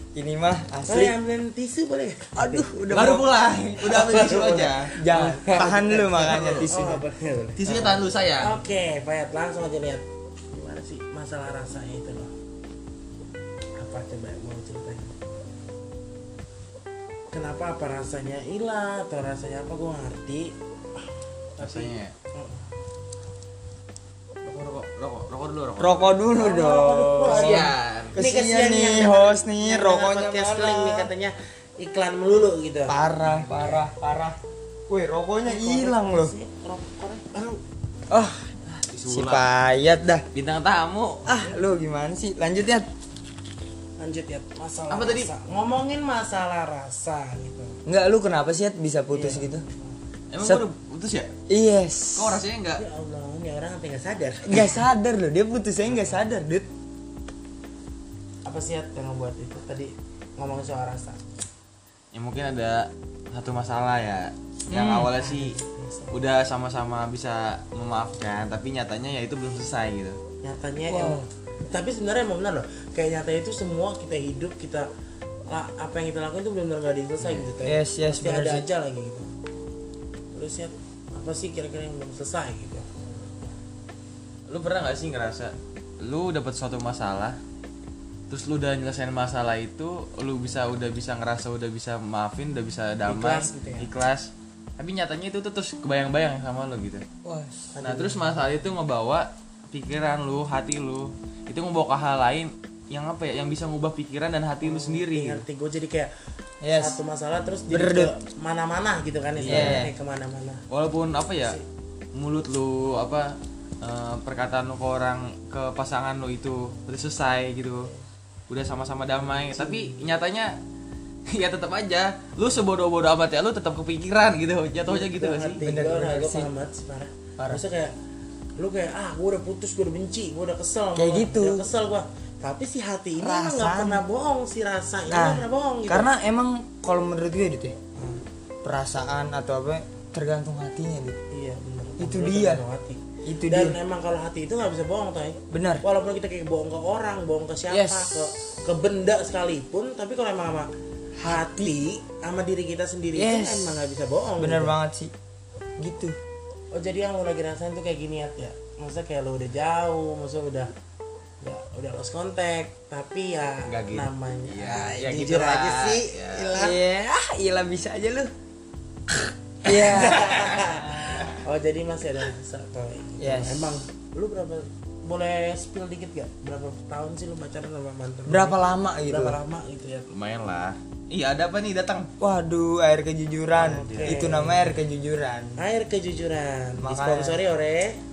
ini Oh, mah Boleh asli ambil tisu boleh nggak? aduh udah Baru mau- pulang, udah ambil tisu aja. jangan tahan lu makanya Oh, tisunya boleh, boleh. Tisunya tahan dulu saya. Oke, Fayat langsung aja lihat. Gimana sih masalah rasanya itu loh? Apa coba mau ceritain? Kenapa apa rasanya hilang atau rasanya apa gue ngerti. Rasanya ya. Oh, Rokok, rokok, rokok, rokok dulu, rokok. rokok dulu dong Kesian. kesian nih yang host dengar- nih yang dengar rokoknya podcast malah. Kling nih katanya iklan melulu gitu. parah parah parah woi rokoknya hilang loh Sih, rokoknya. Aduh, ah Tisu si ulang. payat dah Bintang tamu. ah lu gimana sih lanjut ya lanjut ya masalah Apa tadi? rasa. ngomongin masalah rasa gitu Enggak lu kenapa sih Yat, bisa putus gitu Emang Set. baru putus ya? yes Kok rasanya enggak? ya Allah ini orang sampai nggak sadar nggak sadar loh dia putusnya nggak sadar dud apa sih Yat, yang membuat itu tadi ngomongin soal rasa Ya mungkin ada satu masalah ya. Yang awalnya sih udah sama-sama bisa memaafkan, tapi nyatanya ya itu belum selesai gitu. nyatanya Wow. emang- tapi sebenarnya emang benar loh kayak nyatanya itu semua kita hidup kita la- apa yang kita lakukan itu benar-benar nggak ada yang selesai gitu Teh. Yes, yes, Pasti benar ada sih. aja lagi gitu terus ya apa sih kira-kira yang belum selesai gitu lu pernah nggak sih ngerasa lu dapat suatu masalah terus lu udah nyelesain masalah itu lu bisa udah bisa ngerasa udah bisa maafin udah bisa damai Ikhlas gitu ya. ikhlas. tapi nyatanya itu tuh terus kebayang-bayang sama lu gitu wah nah terus masalah itu ngebawa pikiran lu hati lu itu ngebawa ke hal lain yang apa ya yang bisa ngubah pikiran dan hati Oh, lu sendiri gitu. ngerti gue jadi kayak Yes. satu masalah terus jadi Berdut. Iya. ke mana-mana gitu kan istilahnya kayak kemana-mana walaupun apa ya mulut lu apa eh, perkataan lu ke orang ke pasangan lu itu udah selesai gitu udah sama-sama damai tapi nyatanya ya tetap aja lu sebodoh-bodoh amat ya lu tetap kepikiran gitu jatuhnya gitu Gua gak sih ngerti, Bener, gua- bener gua sih. paham banget sih, parah. Maksudnya kayak lu kayak ah gue udah putus gue udah benci gue udah kesel sama Kayak lu, gitu. udah kesel gue tapi si hati ini emang nggak Perasaan. pernah bohong si rasa ini nggak nah pernah bohong gitu karena emang kalau menurut gue Dut ya perasaan atau apa tergantung hatinya Dut iya bener Itu Menurut dia. gua hati. itu dan dia emang kalau hati itu nggak bisa bohong tay benar walaupun kita kayak bohong ke orang bohong ke siapa Yes. ke ke benda sekalipun tapi kalau emang sama hati sama diri kita sendiri Yes. itu emang nggak bisa bohong benar gitu. banget sih gitu Oh jadi yang lo lagi rasain tuh kayak gini ya? ya? Maksudnya kayak lo udah jauh, maksudnya udah udah, udah lost contact, tapi ya Nggak gitu. namanya Ya, ya jujur gitu aja lah. sih, Ya. ilah. iya ilah bisa aja lu iya Oh jadi masih ada rasa kayak gitu. Yes. Emang lu berapa boleh spill dikit gak? Berapa tahun sih lu pacaran sama mantan? lu? berapa lama gitu Berapa lama gitu ya? lumayan lah iya ada apa nih datang waduh air kejujuran itu namanya air kejujuran Air kejujuran, Makanya. disponsori oleh